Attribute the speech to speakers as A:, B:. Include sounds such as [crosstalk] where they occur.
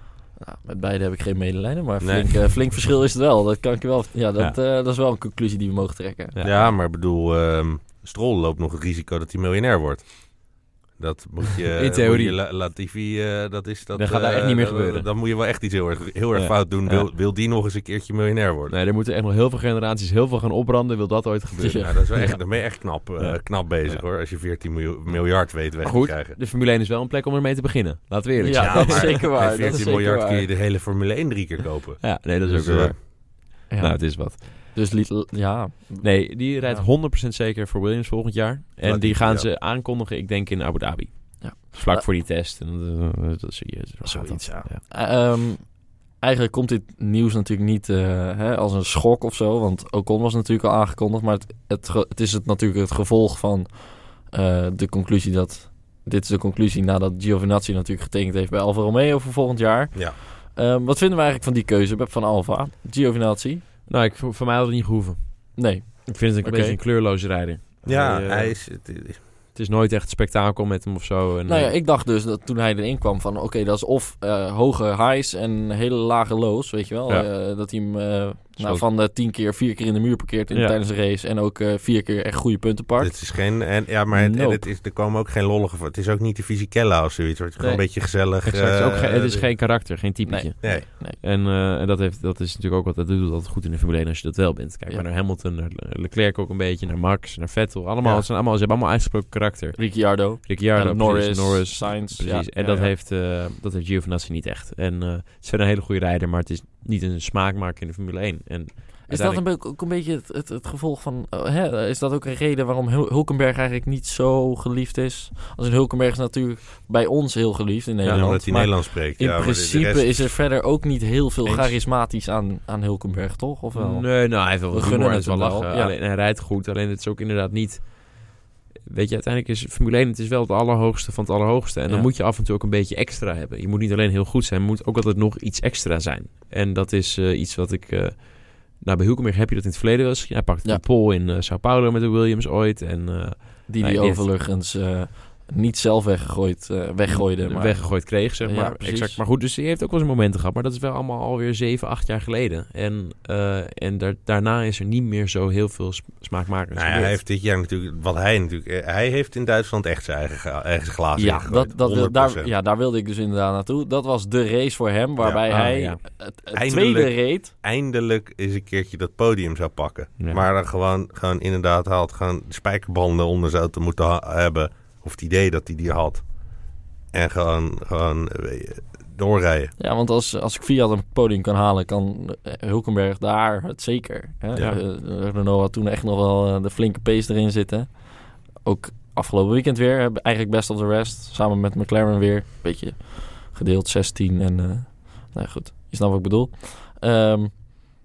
A: Ja, Nou, met beide heb ik geen medelijden, maar
B: Nee.
A: flink, eh, flink verschil is het wel. Dat kan ik je wel... Ja, dat, eh, dat is wel een conclusie die we mogen trekken.
C: Ja.
B: Ja, maar ik bedoel, ehm Stroll loopt nog het risico dat hij miljonair wordt. Dat moet je...
C: In
B: moet
C: theorie.
B: je La- Latifi, eh, dat is dat...
C: Dat gaat daar
B: eh,
C: echt niet meer
B: dat-
C: gebeuren.
B: Dan moet je wel echt iets heel erg, heel erg
C: Ja.
B: fout doen. Wil,
C: Ja.
B: wil die nog eens een keertje miljonair worden?
C: Nee, er moeten echt nog heel veel generaties heel veel gaan opbranden, wil dat ooit [laughs] gebeuren.
A: Ja.
B: Nou, dat is wel echt, dan ben je echt knap, eh,
C: Ja.
B: knap bezig
C: Ja.
B: hoor. Als je 14 miljo- miljard weet weg
C: Maar
B: te
C: goed,
B: krijgen.
C: de Formule 1 is wel een plek om ermee te beginnen. Laten we eerlijk
A: Ja,
C: zijn.
A: dat is zeker waar, dat
B: Met
A: is
B: 14
A: zeker
B: miljard kun je
A: waar.
B: de hele Formule 1 drie keer kopen.
C: Ja, nee, dat is
B: Dus,
C: ook weer
B: eh,
C: waar.
A: Ja.
C: Nou, het is wat.
A: Dus liet, ja,
C: Nee, die rijdt
A: Ja.
C: 100% zeker voor Williams volgend jaar. En
B: Latifi,
C: die gaan
B: ja.
C: ze aankondigen, ik denk in Abu Dhabi.
A: Ja.
C: Vlak
A: Eh,
C: voor die test. En, eh, dat zie je. dat-
A: Zoiets, ja.
C: ja.
A: eh, ehm, eigenlijk komt dit nieuws natuurlijk niet eh, hè, als een schok of zo. Want Ocon was natuurlijk al aangekondigd. Maar het, het, ge- het is het, natuurlijk het gevolg van eh, de conclusie dat... Dit is de conclusie nadat Giovinazzi natuurlijk getekend heeft bij Alfa Romeo voor volgend jaar.
B: Ja.
A: Ehm, wat vinden we eigenlijk van die keuze van Alfa? Giovinazzi?
C: Nou, ik, voor, voor mij had het niet gehoeven.
A: Nee.
C: Ik vind het een
A: Oké.
C: beetje een kleurloze rijder.
B: Ja,
C: Hij, eh,
B: hij is... het- het-
C: Het is nooit echt spektakel met hem of zo. En,
A: Nou ja,
C: eh,
A: ik dacht dus dat toen hij erin kwam van... oké, dat is of eh, hoge highs en hele lage lows, weet je wel.
C: Ja.
A: Eh, dat hij hem eh, nou,
C: ook-
A: van de tien keer vier keer in de muur parkeert in,
C: Ja.
A: tijdens de race... en ook eh, vier keer echt goede punten pakt.
B: Dit is geen, en, ja, maar het, en
A: Nope.
B: het is, er komen ook geen lollige voor. Het is ook niet de Fisichella of zoiets. Het is gewoon
C: Nee.
B: een beetje gezellig.
C: exact, het, is ook
B: eh,
C: geen- het is geen karakter, geen typetje.
A: Nee,
B: Nee.
A: nee, nee.
C: En, eh, en dat, heeft, dat is natuurlijk ook wat dat doet altijd goed in de Formule 1 als je dat wel bent. Kijk
A: Ja.
C: maar naar Hamilton, naar Le- Leclerc ook een beetje, naar Max, naar Vettel. Allemaal,
B: Ja.
C: het zijn allemaal, ze hebben allemaal uitgesproken karakter.
A: Ricciardo,
C: Ricciardo,
A: en
C: precies,
A: Norris,
C: Norris,
A: Sainz.
C: Precies,
A: ja,
C: en
A: ja,
C: dat,
A: ja.
C: Heeft, eh dat heeft Giovinazzi niet echt. En eh het is verder een hele goede rijder, maar het is niet een smaakmaker in de Formule 1. En
A: Is dat een be- ook een beetje het, het, het gevolg van... eh, hè, is dat ook een reden waarom Hul- Hulkenberg eigenlijk niet zo geliefd is? Als in Hulkenberg is natuurlijk bij ons heel geliefd in
B: Ja,
A: Nederland.
B: omdat hij
A: maar-
B: Nederlands spreekt.
A: In
B: ja, maar de- de
A: principe
B: rest-
A: is er verder ook niet heel veel
B: Eens.
A: charismatisch aan, aan Hulkenberg, toch? Of wel?
C: Nee, nou, hij heeft wel
A: We
C: wat
A: gunnen
C: humor,
A: het
C: het wel
A: hem wel,
C: lachen.
A: ja.
C: Alleen, hij rijdt goed, alleen het is ook inderdaad niet... Weet je, uiteindelijk is Formule 1 het is wel het allerhoogste van het allerhoogste. En dan
A: Ja.
C: moet je af en toe ook een beetje extra hebben. Je moet niet alleen heel goed zijn, je moet ook altijd nog iets extra zijn. En dat is eh, iets wat ik... eh nou, bij Hulkenberg heb je dat in het verleden wel eens gezien. Hij pakte
A: Ja.
C: de pole in eh, Sao Paulo met de Williams ooit. En eh,
A: Die
C: Nee,
A: die
C: dit-
A: overigens eh, niet zelf weggegooid, eh, weggooide. Maar,
C: weggegooid kreeg, zeg
A: Ja,
C: maar.
A: precies.
C: exact. Maar goed, dus hij heeft ook wel eens momenten gehad. Maar dat is wel allemaal alweer zeven, acht jaar geleden. En, eh, en daar- daarna is er niet meer zo heel veel sm- smaakmakers
B: Nou ja, hij
C: gebeurd.
B: heeft dit jaar natuurlijk... Wat hij natuurlijk... eh, Hij heeft in Duitsland echt zijn eigen, ga- eigen glazen
A: ja,
B: ingegooid.
A: dat, dat wil- daar,
B: 100%.
A: ja, daar wilde ik dus inderdaad naartoe. Dat was de race voor hem, waarbij
C: Ah,
A: hij
C: ja.
A: het, het
B: Eindelijk.
A: tweede reed.
B: Eindelijk is een keertje dat podium zou pakken.
C: Ja.
B: Maar dan gewoon, gewoon inderdaad haalt gewoon spijkerbanden onder zou te moeten ha- hebben. Of het idee dat hij die had. En gewoon, gewoon eh, weet je, doorrijden.
A: Ja, want als, als ik Fiat een podium kan halen, kan eh, Hulkenberg daar het zeker. Hè?
C: Ja.
A: Eh, Renault had toen echt nog wel eh, de flinke pees erin zitten. Ook afgelopen weekend weer. eh, Eigenlijk best of the rest. Samen met McLaren weer. Beetje gedeeld 16 en... eh nou ja, goed, je snapt wat ik bedoel. Ehm,